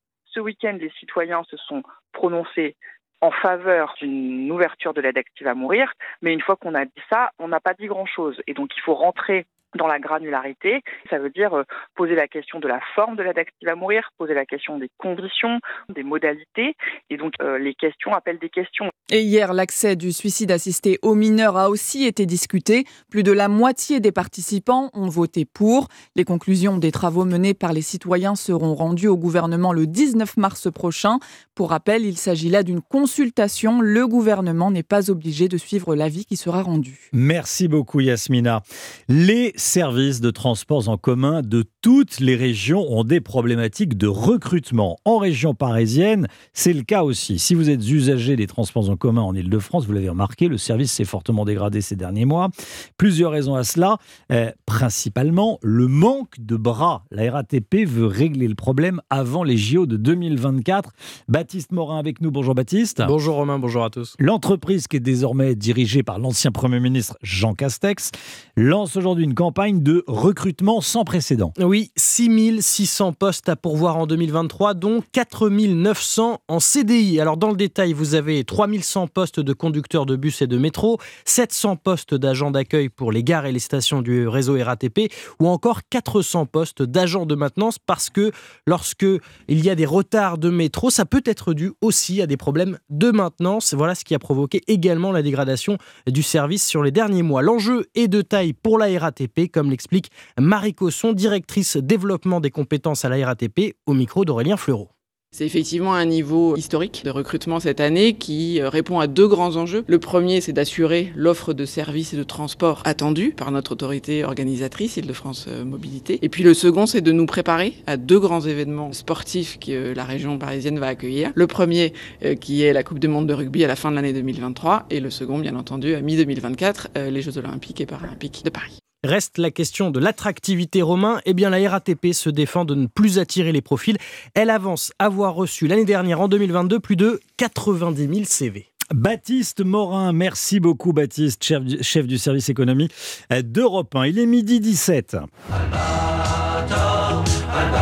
Ce week-end, les citoyens se sont prononcés en faveur d'une ouverture de l'aide active à mourir. Mais une fois qu'on a dit ça, on n'a pas dit grand-chose. Et donc il faut rentrer dans la granularité. Ça veut dire euh, poser la question de la forme de l'aide active à mourir, poser la question des conditions, des modalités. Et donc, euh, les questions appellent des questions. Et hier, l'accès du suicide assisté aux mineurs a aussi été discuté. Plus de la moitié des participants ont voté pour. Les conclusions des travaux menés par les citoyens seront rendues au gouvernement le 19 mars prochain. Pour rappel, il s'agit là d'une consultation. Le gouvernement n'est pas obligé de suivre l'avis qui sera rendu. Merci beaucoup, Yasmina. Les services de transports en commun de toutes les régions ont des problématiques de recrutement. En région parisienne, c'est le cas aussi. Si vous êtes usager des transports en commun en Ile-de-France, vous l'avez remarqué, le service s'est fortement dégradé ces derniers mois. Plusieurs raisons à cela. Euh, principalement, le manque de bras. La RATP veut régler le problème avant les JO de 2024. Baptiste Morin avec nous. Bonjour Baptiste. Bonjour Romain, bonjour à tous. L'entreprise qui est désormais dirigée par l'ancien Premier ministre Jean Castex lance aujourd'hui une campagne de recrutement sans précédent. Oui, 6600 postes à pourvoir en 2023, dont 4900 en CDI. Alors dans le détail, vous avez 3100 postes de conducteurs de bus et de métro, 700 postes d'agents d'accueil pour les gares et les stations du réseau RATP, ou encore 400 postes d'agents de maintenance parce que lorsque il y a des retards de métro, ça peut être dû aussi à des problèmes de maintenance. Voilà ce qui a provoqué également la dégradation du service sur les derniers mois. L'enjeu est de taille pour la RATP, comme l'explique Marie Cosson, directrice développement des compétences à la RATP, au micro d'Aurélien Fleureau. C'est effectivement un niveau historique de recrutement cette année qui euh, répond à deux grands enjeux. Le premier, c'est d'assurer l'offre de services et de transports attendus par notre autorité organisatrice, Île-de-France euh, Mobilité. Et puis le second, c'est de nous préparer à deux grands événements sportifs que la région parisienne va accueillir. Le premier, euh, qui est la Coupe du Monde de rugby à la fin de l'année 2023, et le second, bien entendu, à mi-2024, les Jeux olympiques et paralympiques de Paris. Reste la question de l'attractivité romain. Eh bien, la RATP se défend de ne plus attirer les profils. Elle avance avoir reçu l'année dernière, en 2022, plus de 90 000 CV. Baptiste Morin, merci beaucoup Baptiste, chef du, service économie d'Europe 1. Il est midi 17.